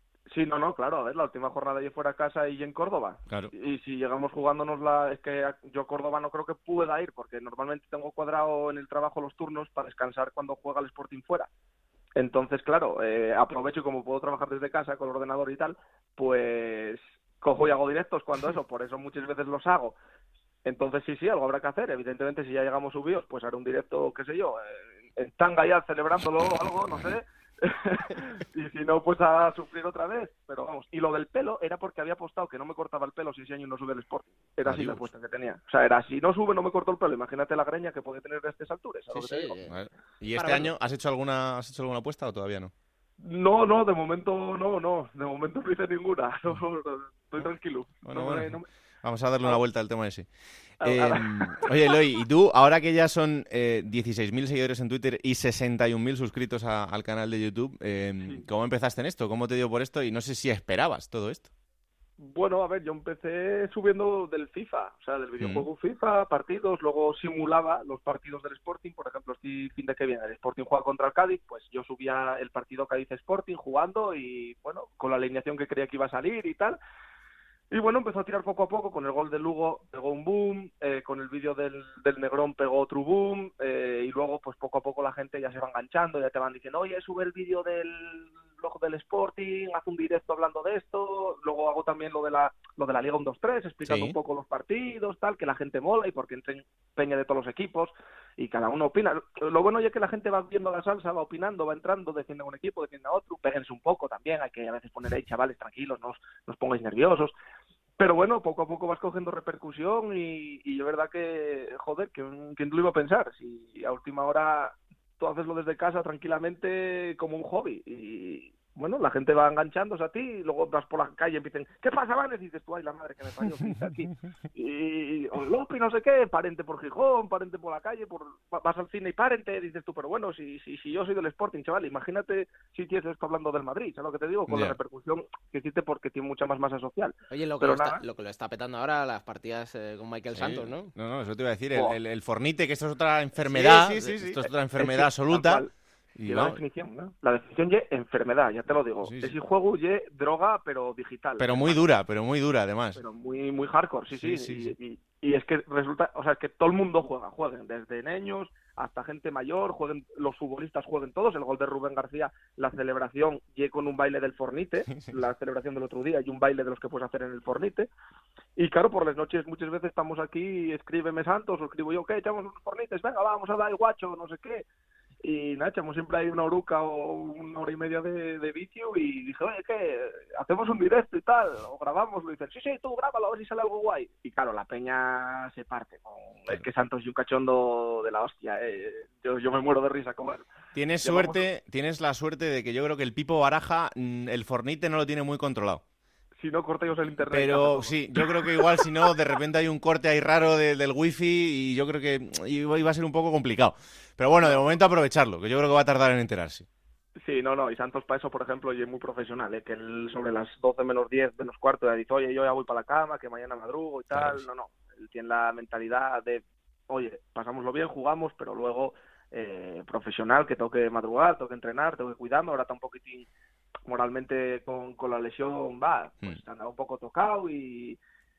Sí, no, no, claro, a ver, la última jornada yo fuera a casa y en Córdoba. Claro. Y si llegamos jugándonos la... Es que yo Córdoba no creo que pueda ir, porque normalmente tengo cuadrado en el trabajo los turnos para descansar cuando juega el Sporting fuera. Entonces, claro, eh, aprovecho y como puedo trabajar desde casa con el ordenador y tal, pues cojo y hago directos cuando eso, por eso muchas veces los hago. Entonces sí, sí, algo habrá que hacer. Evidentemente, si ya llegamos subidos, pues haré un directo, qué sé yo, en tanga ya celebrándolo algo, no sé. y si no, pues a sufrir otra vez. Pero vamos, y lo del pelo era porque había apostado que no me cortaba el pelo si ese año no sube el Sporting. Era así la apuesta que tenía. O sea, era si no sube, no me corto el pelo. Imagínate la greña que puede tener de estas alturas. ¿Y este año has hecho alguna has hecho alguna apuesta o todavía no? No, no, de momento no, no. De momento no hice ninguna. estoy tranquilo. Vamos a darle una vuelta al tema ese. Eh, oye, Eloy, ¿y tú, ahora que ya son eh, 16.000 seguidores en Twitter y 61.000 suscritos al canal de YouTube, eh, ¿cómo empezaste en esto? ¿Cómo te dio por esto? Y no sé si esperabas todo esto. Bueno, a ver, yo empecé subiendo del FIFA, o sea, del videojuego FIFA, partidos, luego simulaba los partidos del Sporting, por ejemplo, este fin de que viene el Sporting juega contra el Cádiz, pues yo subía el partido Cádiz Sporting jugando y, bueno, con la alineación que creía que iba a salir y tal, y bueno, empezó a tirar poco a poco, con el gol de Lugo pegó un boom, eh, con el vídeo del, del Negrón pegó otro boom, eh, y luego pues poco a poco la gente ya se va enganchando, ya te van diciendo, oye, sube el vídeo del blog del Sporting, haz un directo hablando de esto, luego hago también lo de la, lo de la Liga 1-2-3, explicando un poco los partidos, tal, que la gente mola y porque entren peña de todos los equipos y cada uno opina. Lo bueno es que la gente va viendo la salsa, va opinando, va entrando, defiende a un equipo, defiende a otro, péguense un poco también, hay que a veces poner ahí, chavales, tranquilos, no os pongáis nerviosos. Pero bueno, poco a poco vas cogiendo repercusión y, y es verdad que, joder, ¿quién, ¿quién lo iba a pensar? Si a última hora tú haces lo desde casa tranquilamente como un hobby y, bueno, la gente va enganchándose a ti y luego vas por la calle y empiezan, ¿qué pasa, Vanes? Y dices tú, ay, la madre que me falló, aquí. Y, Lopi, no sé qué, parente por Gijón, parente por la calle, por vas al cine y parente, dices tú, pero bueno, si, si, si yo soy del Sporting, chaval, imagínate si tienes esto hablando del Madrid, ¿sabes lo que te digo? Con la repercusión que hiciste porque tiene mucha más masa social. Oye, lo que, lo, está, lo que lo está petando ahora las partidas eh, con Michael Santos, ¿no? No, no, eso te iba a decir, el, el, fornite, que esto es otra enfermedad, esto es otra enfermedad absoluta y la definición, ¿no? La definición es enfermedad, ya te lo digo. Es juego y droga, pero digital. Pero muy dura, pero muy dura además. Pero muy muy hardcore, sí, sí. y, y, es que resulta, o sea, es que todo el mundo juega, jueguen, desde niños hasta gente mayor, jueguen, los futbolistas jueguen todos. El gol de Rubén García, la celebración, y con un baile del Fornite, la celebración del otro día, y un baile de los que puedes hacer en el Fornite. Y claro, por las noches muchas veces estamos aquí, escríbeme Santos, o escribo yo, ¿qué? Echamos unos Fornites, venga, vamos a dar el guacho, no sé qué y nada, echamos siempre ahí una oruca o una hora y media de, de vicio y dije, oye, ¿qué? Hacemos un directo y tal, o grabamos, lo dicen, sí, sí, tú grábalo, a ver si sale algo guay. Y claro, la peña se parte. Es que Santos y un cachondo de la hostia, eh. yo, yo me muero de risa con él. Tienes suerte, tienes la suerte de que yo creo que el Pipo Baraja, mm, el Fornite no lo tiene muy controlado. Si no, cortéis el internet. Pero sí, yo creo que igual si no, de repente hay un corte ahí raro del wifi y yo creo que iba a ser un poco complicado. Pero bueno, de momento aprovecharlo, que yo creo que va a tardar en enterarse. Sí, no, no, y Santos para eso, por ejemplo, y es muy profesional, ¿eh? que él sobre las 12 menos 10, menos cuarto, ya dice, oye, yo ya voy para la cama, que mañana madrugo y tal. No, no, él tiene la mentalidad de, oye, pasámoslo bien, jugamos, pero luego eh, profesional, que tengo que madrugar, tengo que entrenar, tengo que cuidarme, ahora está un poquitín moralmente con, con la lesión, va, pues mm. andaba un poco tocado y,